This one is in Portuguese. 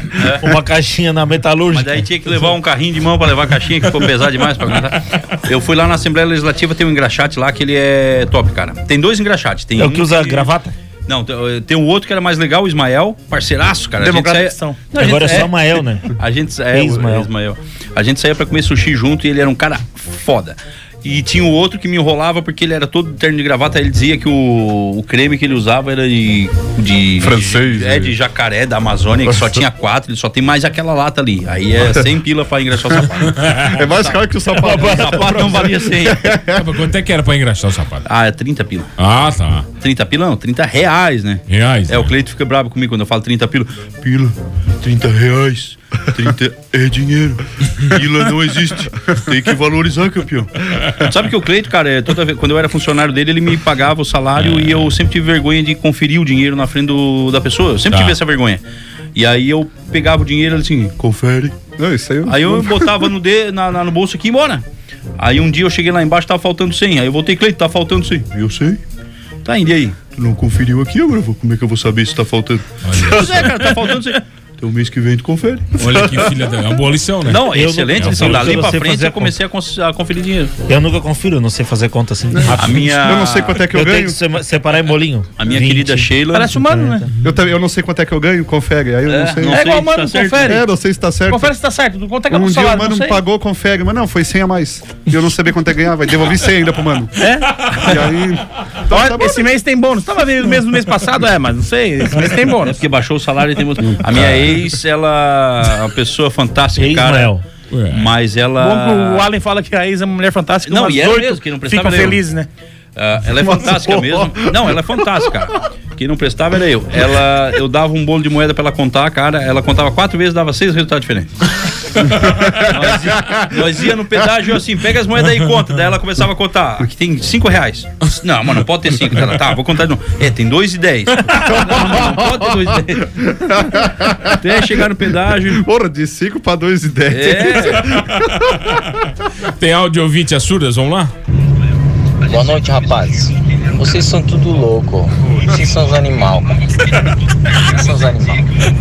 uma caixinha na metalúrgica. Mas daí tinha que levar um carrinho de mão pra levar a caixinha, que ficou pesado demais pra aguentar. Eu fui lá na Assembleia Legislativa, tem um engraxate lá que ele é top, cara. Tem dois engraxates. Tem É o um que usa gravata? Não, tem- eh, tem o outro que era mais legal, o Ismael, parceiraço, cara. A gente Democrata saía- cristão. Não, a gente Agora é só saía- Amael, né? A gente saía- é, o- Ismael. é Ismael. A gente saía pra comer sushi junto e ele era um cara foda. E tinha o outro que me enrolava porque ele era todo de terno de gravata. Ele dizia que o, o creme que ele usava era de. de Francês. né? é, de jacaré da Amazônia, que só tinha quatro, ele só tem mais aquela lata ali. Aí é 100 pila pra engraxar o sapato. É mais caro que o sapato. O sapato não valia 100. Quanto é que era pra engraxar o sapato? Ah, é 30 pila. Ah, tá. 30 pila não, 30 reais, né? Reais. É, o Cleito fica bravo comigo quando eu falo 30 pila. Pila, 30 reais. 30 é dinheiro. Pila não existe. Tem que valorizar, campeão. Sabe que o Cleito, cara, é, toda vez, quando eu era funcionário dele, ele me pagava o É. salário e eu sempre tive vergonha de conferir o dinheiro na frente do- da pessoa. Eu sempre Tá. tive essa vergonha. E aí eu pegava o dinheiro ele assim, confere. Não, isso aí, Aí eu botava no, de, na, na- no bolso aqui e ia embora. Aí um dia eu cheguei lá embaixo, tava faltando 100. Aí eu voltei, Cleito, tá faltando 100. Eu sei. Tá, e aí? Tu não conferiu aqui, agora eu vou- como é que eu vou saber se tá faltando? Pois é, cara, tá faltando 100. Então mês que vem tu confere. Olha que filha da. É uma boa lição, né? Não, Eu excelente não- lição. eu Dali não pra sei frente fazer eu comecei a, cons- a conferir dinheiro. Eu nunca confiro, eu não sei fazer conta assim. Ah, A minha- Eu não sei quanto é que eu tenho ganho. sema- separar em bolinho. A minha querida Sheila. Parece humano, né? Eu, também, eu não sei quanto é que eu ganho, confere. Aí eu É, não sei. não É igual, sei se mano, tá certo. confere. É, não sei se tá certo. Confere se tá certo. Quanto é que é o Um dia o salário? Não mano me sei. pagou, confere. Mas não, foi 100 a mais. E eu não sabia quanto é que ganhava. Devolvi 100 ainda pro mano. É? E aí. então, tá Olha, esse mês tem bônus. Tava vendo mesmo no mês passado, é, mas não sei. Esse mês tem É bônus. porque baixou o salário e tem muito. A minha ex, ela é uma pessoa fantástica, cara. Ismael. Mas Bom que o ela. Allen fala que a ex é uma mulher fantástica. Não, umas e era oito mesmo, que não prestava Ficam nenhum. felizes, né? ah, ela é Nossa, fantástica pô. mesmo. Não, ela é fantástica. Quem não prestava era eu. Ela, eu dava um bolo de moeda pra ela contar, cara. Ela contava quatro vezes, dava seis resultados diferentes. nós, ia, nós ia no pedágio eu assim, pega as moedas aí e conta. Daí ela começava a contar. Aqui tem cinco reais. Não, mano, não pode ter cinco. Ela, tá, vou contar de novo. É, tem dois e dez. Não, não, não pode ter dois e dez. Até chegar no pedágio. É. Porra, de 5 pra 2 e 10. Tem áudio ouvinte às surdas, vamos lá? Boa noite, rapaz. Vocês são tudo louco. Vocês são os animal. Vocês são os animal.